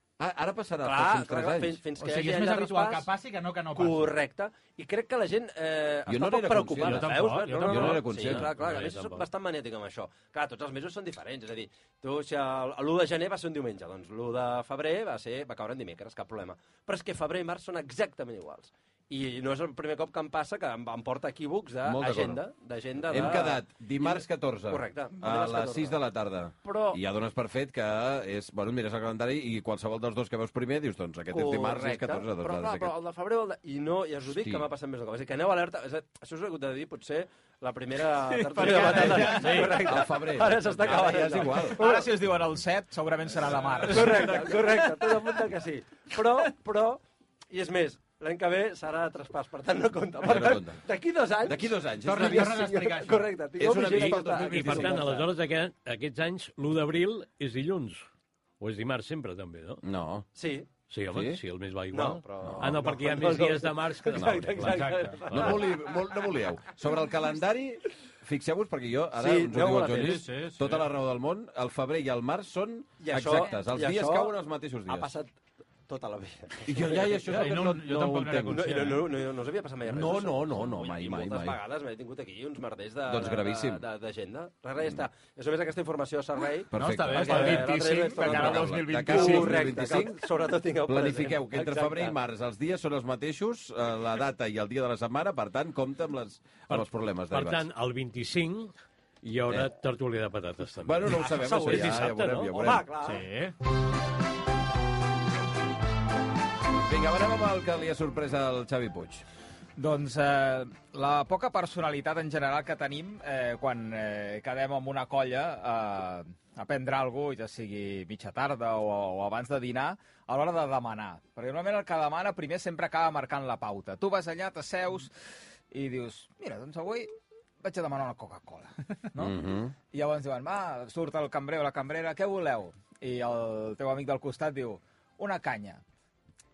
Ah, ara passarà Clar, els pròxims clar, 3 clar, anys. fins, fins O que sigui, hi és hagi més el habitual que traspàs, passi que no que no passi. Correcte. I crec que la gent eh, Jo està no poc n'era preocupada, conscient. Jo veus? tampoc, jo no n'era Sí, conscient. clar, clar, No, a jo més soc tampoc. bastant maniàtic amb això. Clar, tots els mesos són diferents, és a dir, tu, si el- l'1 de gener va ser un diumenge, doncs l'1 de febrer va, ser, va caure en dimecres, cap problema. Però és que febrer i març són exactament iguals. I no és el primer cop que em passa que em, em porta equívocs eh, Molt d'acord. d'agenda. d'agenda Hem de- quedat dimarts 14 Correcte, a dimarts les 14. 6 de la tarda. Però- I ja dones per fet que és... Bueno, mires el calendari i qualsevol dels dos que veus primer dius, doncs, aquest és dimarts i és 14. Doncs, però, va, clar, des però d'aquest- el de febrer o el de... I no, ja us ho dic, Hosti. que m'ha passat més de cop. És a dir, que aneu alerta. És a... Això us ho he hagut de dir, potser, la primera perquè tertúlia de ara batalla. ja- sí, al febrer. Ara s'està Ara acabant. ja és això. igual. Ara, si us diuen el 7, segurament serà la març. Correcte, correcte. Tot apunta que sí. Però, però, i és més, l'any que ve serà de traspàs. Per tant, no compta. Per No tant, compta. d'aquí dos anys... D'aquí dos anys. Torna- és una- torna a explicar això. Correcte. És una vigent mica aquesta- el I, per aquesta- tant, aleshores, aquest, aquests anys, l'1 d'abril és dilluns. O és dimarts sempre, també, no? No. Sí. Sí, home, Sí? sí? si el mes va igual. No, però- Ah, no, perquè hi ha més dies de març que de maig. Exacte, exacte. No, Ah. voli, vol, no volieu. Sobre el calendari, fixeu-vos, perquè jo, ara Sí, ens ho diu aneu el a Joan la tele. Lluís, Sí, sí. tota la raó del món, el febrer i el març són I això- exactes. Els i dies això cauen els mateixos Ha dies. passat tota la vida. I jo ja, i això és el I que no- no, jo no ho tampoc n'era entenc. No, conscient. no, no, no, no us havia passat mai res. No, d'això? no, no, no, Ui, mai, i mai, Moltes mai. vegades m'he tingut aquí uns merders de... Doncs gravíssim. de- de- D'agenda. Res, res, ja està. És només aquesta informació de servei. Per- Perfecte. Perquè No, està bé, l'altre dia vaig 25, de cara al parlar. 2025. De cara al Correcte, 25. que sobretot tingueu present. Planifiqueu que entre Exacte. febrer i març els dies són els mateixos, eh, la data i el dia de la setmana, per tant, compta amb, les, amb els problemes Per derivats. tant, el 25 hi haurà Eh. tertúlia de patates, també. bueno, no ho sabem, això segur, ja, ja dissabte, veurem, no? ja Home, veurem. Ah, clar. Sí. Sí. Vinga, anem amb el que li ha sorprès al Xavi Puig. Doncs eh, la poca personalitat en general que tenim eh, quan eh, quedem amb una colla eh, a prendre alguna cosa, ja sigui mitja tarda o, o abans de dinar, a l'hora de demanar. Perquè normalment el que demana primer sempre acaba marcant la pauta. Tu vas allà, t'asseus i dius, mira, doncs avui vaig a demanar una Coca-Cola, no? Mm Mhm. -hmm. I llavors diuen, va, surt el cambrer o la cambrera, què voleu? I el teu amic del costat diu, una canya.